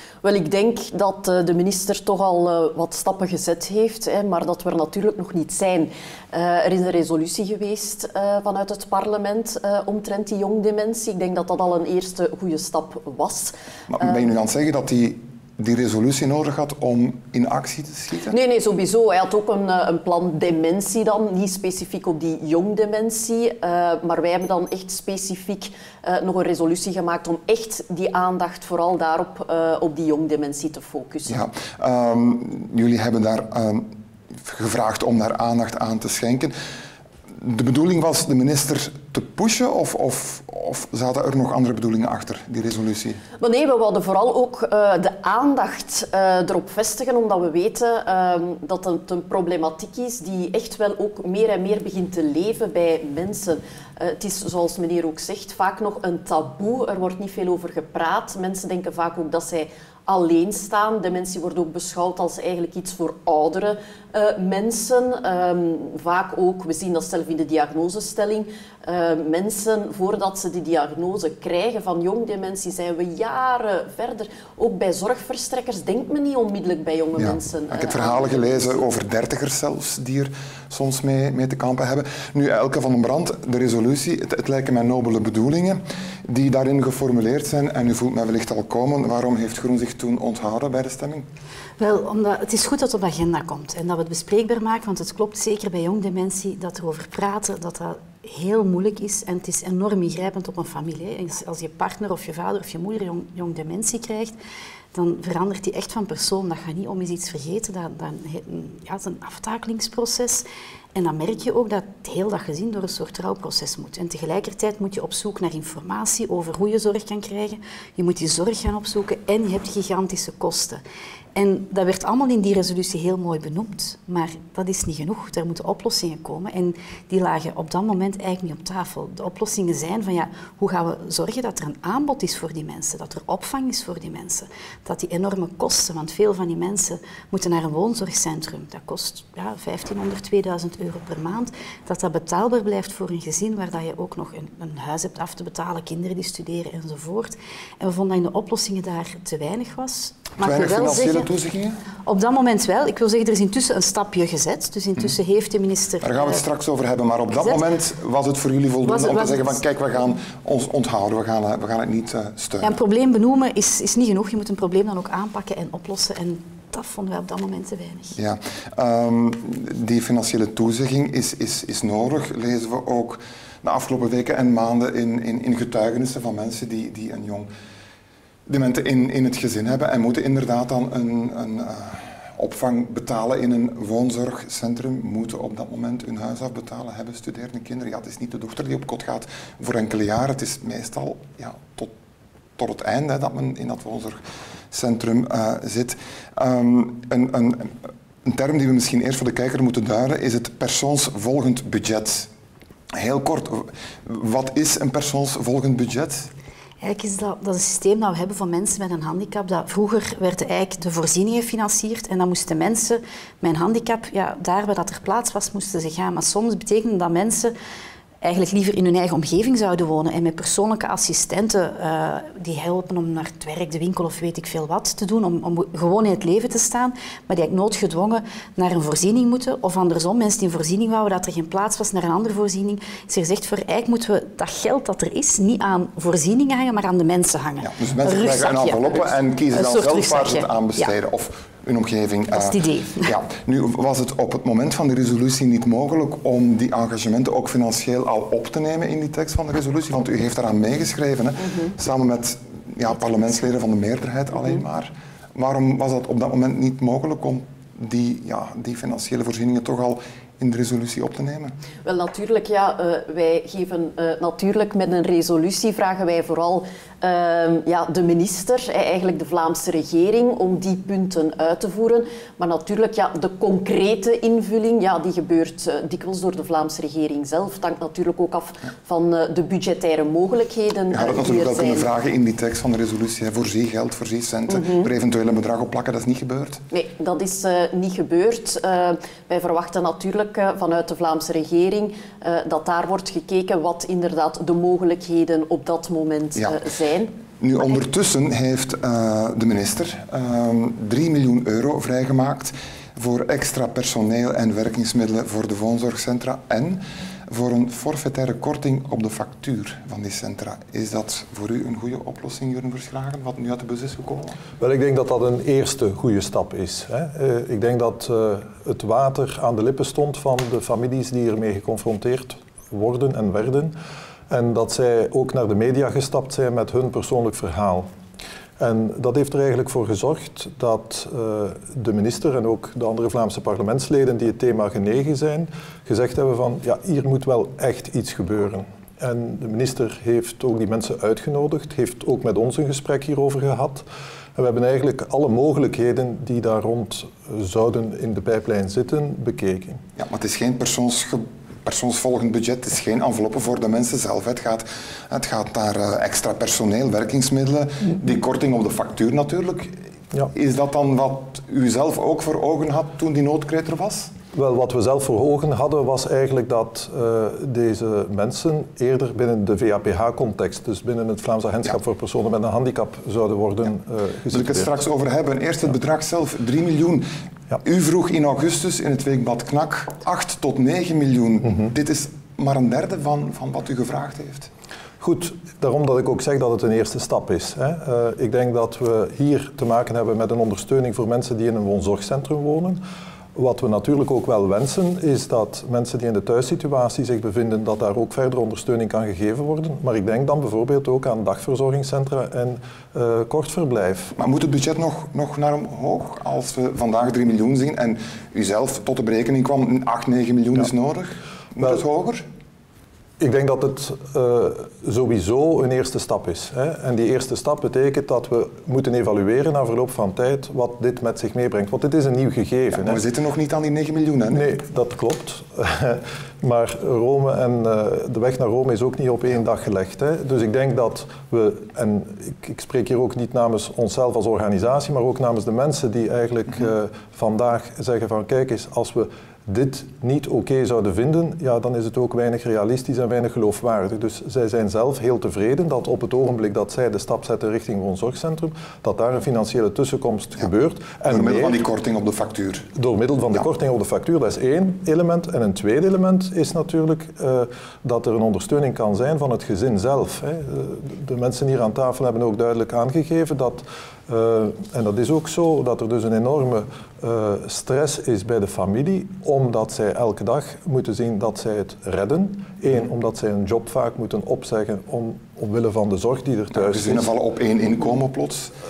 Wel, ik denk dat eh, de minister toch al uh, wat stappen gezet heeft, maar dat we er natuurlijk nog niet zijn. Er is een resolutie geweest vanuit het parlement omtrent die jongdementie. Ik denk dat dat al een eerste goede stap was. Maar ben je nu aan het zeggen dat die die resolutie nodig had om in actie te schieten? Nee, nee, sowieso. Hij had ook een, eh, een plan dementie dan, niet specifiek op die jongdementie, uh, maar wij hebben dan echt specifiek uh, nog een resolutie gemaakt om echt die aandacht vooral daarop, uh, op die jongdementie te focussen. Ja, um, jullie hebben daar um, gevraagd om daar aandacht aan te schenken de bedoeling was de minister te pushen of, of, of zaten er nog andere bedoelingen achter die resolutie? Maar nee, we wilden vooral ook uh, de aandacht uh, erop vestigen, omdat we weten uh, dat het een problematiek is die echt wel ook meer en meer begint te leven bij mensen. Eh, het is, zoals meneer ook zegt, vaak nog een taboe. Er wordt niet veel over gepraat. Mensen denken vaak ook dat zij alleen staan. Dementie wordt ook beschouwd als eigenlijk iets voor oudere uh, mensen. Um, vaak ook, we zien dat zelf in de diagnosestelling, uh, mensen voordat ze die diagnose krijgen van jongdementie zijn we jaren verder. Ook bij zorgverstrekkers denkt men niet onmiddellijk bij jonge ja. mensen. Ik heb uh, verhalen gelezen over dertigers zelfs die er soms mee, mee te kampen hebben. Nu, Elke van den Brand, de resolutie, het, het lijken mij nobele bedoelingen die daarin geformuleerd zijn en u voelt mij wellicht al komen. Waarom heeft Groen zich toen onthouden bij de stemming? Wel, omdat het is goed dat het op de agenda komt en dat we het bespreekbaar maken, want het klopt zeker bij jongdementie dat er over praten, dat dat heel moeilijk is en het is enorm ingrijpend op een familie. Als je partner of je vader of je moeder jong, jong dementie krijgt, dan verandert die echt van persoon. Dat gaat niet om eens iets vergeten. Dat, dat, ja, is een aftakelingsproces. En dan merk je ook dat heel dat gezin door een soort rouwproces moet. En tegelijkertijd moet je op zoek naar informatie over hoe je zorg kan krijgen. Je moet die zorg gaan opzoeken en je hebt gigantische kosten. En dat werd allemaal in die resolutie heel mooi benoemd. Maar dat is niet genoeg. Er moeten oplossingen komen. En die lagen op dat moment eigenlijk niet op tafel. De oplossingen zijn van ja, hoe gaan we zorgen dat er een aanbod is voor die mensen, dat er opvang is voor die mensen, dat die enorme kosten, want veel van die mensen moeten naar een woonzorgcentrum. Dat kost ja, 1500, 2000 euro per maand. Dat dat betaalbaar blijft voor een gezin waar dat je ook nog een, een huis hebt af te betalen, kinderen die studeren enzovoort. En we vonden dat in de oplossingen daar te weinig was. Maar weinig financiële toezeggingen? Op dat moment wel. Ik wil zeggen, er is intussen een stapje gezet. Dus intussen hmm. heeft de minister... Daar gaan we het straks over hebben. Maar op dat moment was het voor jullie voldoende om te zeggen van kijk, we gaan ons onthouden. We gaan, eh, we gaan het niet uh, steunen. Ja, een probleem benoemen is, is niet genoeg. Je moet een probleem dan ook aanpakken en oplossen. En dat vonden wij op dat moment te weinig. Ja, um, die financiële toezegging is, is, is nodig, lezen we ook de afgelopen weken en maanden in, in, in getuigenissen van mensen die, die een jong dementen in, in het gezin hebben en moeten inderdaad dan een, een uh, opvang betalen in een woonzorgcentrum, moeten op dat moment hun huis afbetalen, hebben studerende kinderen. Ja, het is niet de dochter die op kot gaat voor enkele jaren, het is meestal ja, tot, tot het einde dat men in dat woonzorgcentrum uh, zit. Um, een, een, een term die we misschien eerst voor de kijker moeten duiden is het persoonsvolgend budget. Heel kort, wat is een persoonsvolgend budget? Eigenlijk is dat, dat een systeem dat we hebben voor mensen met een handicap. Dat vroeger eigenlijk de voorzieningen gefinancierd en dan moesten mensen met een handicap, ja, daar waar dat er plaats was, moesten ze gaan. Maar soms betekende dat mensen eigenlijk liever in hun eigen omgeving zouden wonen en met persoonlijke assistenten uh, die helpen om naar het werk, de winkel of weet ik veel wat te doen, om, om gewoon in het leven te staan, maar die eigenlijk noodgedwongen naar een voorziening moeten. Of andersom, mensen die een voorziening wouden, dat er geen plaats was naar een andere voorziening. Is er gezegd, voor eigenlijk moeten we dat geld dat er is niet aan voorzieningen hangen, maar aan de mensen hangen. Ja, dus mensen krijgen een enveloppe en kiezen dan zelf waar ze het aan besteden. Of hun omgeving. Dat is het eh, idee. Ja. Nu was het op het moment van de resolutie niet mogelijk om die engagementen ook financieel al op te nemen in die tekst van de resolutie, want u heeft daaraan meegeschreven, hè, mhm. samen met ja, parlementsleden van de meerderheid alleen mhm. maar. Waarom was dat op dat moment niet mogelijk om die, ja, die financiële voorzieningen toch al in de resolutie op te nemen? Wel, natuurlijk, ja. Uh, wij geven uh, natuurlijk met een resolutie vragen wij vooral ja, de minister, eigenlijk de Vlaamse regering, om die punten uit te voeren. Maar natuurlijk, ja, de concrete invulling, ja, die gebeurt dikwijls door de Vlaamse regering zelf. Het hangt natuurlijk ook af van de budgettaire mogelijkheden. Je had het natuurlijk wel kunnen vragen in die tekst van de resolutie. Hè. Voorzie geld, voorzie centen, mm -hmm. er eventueel een bedrag op plakken. Dat is niet gebeurd? Nee, dat is niet gebeurd. wij verwachten natuurlijk vanuit de Vlaamse regering dat daar wordt gekeken wat inderdaad de mogelijkheden op dat moment zijn. Nu, ondertussen heeft uh, de minister 3 miljoen euro vrijgemaakt voor extra personeel en werkingsmiddelen voor de woonzorgcentra en voor een forfaitaire korting op de factuur van die centra. Is dat voor u een goede oplossing, Jurgen Verschragen, wat nu uit de bus is gekomen? Wel, ik denk dat dat een eerste goede stap is. Hè. Uh, ik denk dat uh, het water aan de lippen stond van de families die ermee geconfronteerd worden en werden. En dat zij ook naar de media gestapt zijn met hun persoonlijk verhaal. En dat heeft er eigenlijk voor gezorgd dat uh, de minister en ook de andere Vlaamse parlementsleden die het thema genegen zijn, gezegd hebben van ja, hier moet wel echt iets gebeuren. En de minister heeft ook die mensen uitgenodigd, heeft ook met ons een gesprek hierover gehad. En we hebben eigenlijk alle mogelijkheden die daar rond zouden in de pijplijn zitten bekeken. Ja, maar het is geen persoonsge persoonsvolgend budget is geen enveloppe voor de mensen zelf. Het gaat, het gaat naar uh, extra personeel, werkingsmiddelen, die korting op de factuur natuurlijk. Ja. Is dat dan wat u zelf ook voor ogen had toen die noodkreet er was? Wel, wat we zelf voor ogen hadden was eigenlijk dat uh, deze mensen eerder binnen de VAPH-context, dus binnen het Vlaams Agentschap voor Personen met een Handicap, zouden worden ja. uh, Wil ik het straks over hebben. Eerst het bedrag zelf, 3 miljoen. Ja. U vroeg in augustus in het weekblad Knak 8 tot 9 miljoen. Mm -hmm. Dit is maar een derde van, van wat u gevraagd heeft. Goed, daarom dat ik ook zeg dat het een eerste stap is. Hè. Uh, ik denk dat we hier te maken hebben met een ondersteuning voor mensen die in een woonzorgcentrum wonen Wat we natuurlijk ook wel wensen, is dat mensen die in de thuissituatie zich bevinden, dat daar ook verder ondersteuning kan gegeven worden. Maar ik denk dan bijvoorbeeld ook aan dagverzorgingscentra en uh, kortverblijf. Maar moet het budget nog, nog naar omhoog als we vandaag 3 miljoen zien en u zelf tot de berekening kwam 8, 9 miljoen is nodig? Moet het hoger? Ik denk dat het uh, sowieso een eerste stap is. Hè. En die eerste stap betekent dat we moeten evalueren na verloop van tijd wat dit met zich meebrengt. Want dit is een nieuw gegeven. Ja, maar we zitten nog niet aan die 9 miljoen. Hè? Nee, dat klopt. maar Rome en uh, de weg naar Rome is ook niet op één dag gelegd. Hè. Dus ik denk dat we, en ik, ik, spreek hier ook niet namens onszelf als organisatie, maar ook namens de mensen die eigenlijk uh, vandaag zeggen van kijk eens, als we dit niet oké zouden vinden, ja, dan is het ook weinig realistisch en weinig geloofwaardig. Dus zij zijn zelf heel tevreden dat op het ogenblik dat zij de stap zetten richting een zorgcentrum, dat daar een financiële tussenkomst gebeurt. En door middel van die korting op de factuur. Door middel van de korting op de factuur, dat is één element. En een tweede element is natuurlijk uh, dat er een ondersteuning kan zijn van het gezin zelf. Hè. De mensen hier aan tafel hebben ook duidelijk aangegeven dat uh, en dat is ook zo, dat er dus een enorme uh, stress is bij de familie, omdat zij elke dag moeten zien dat zij het redden. Eén, omdat zij een job vaak moeten opzeggen om, omwille van de zorg die er thuis ja, gezinnen vallen op één inkomen plots.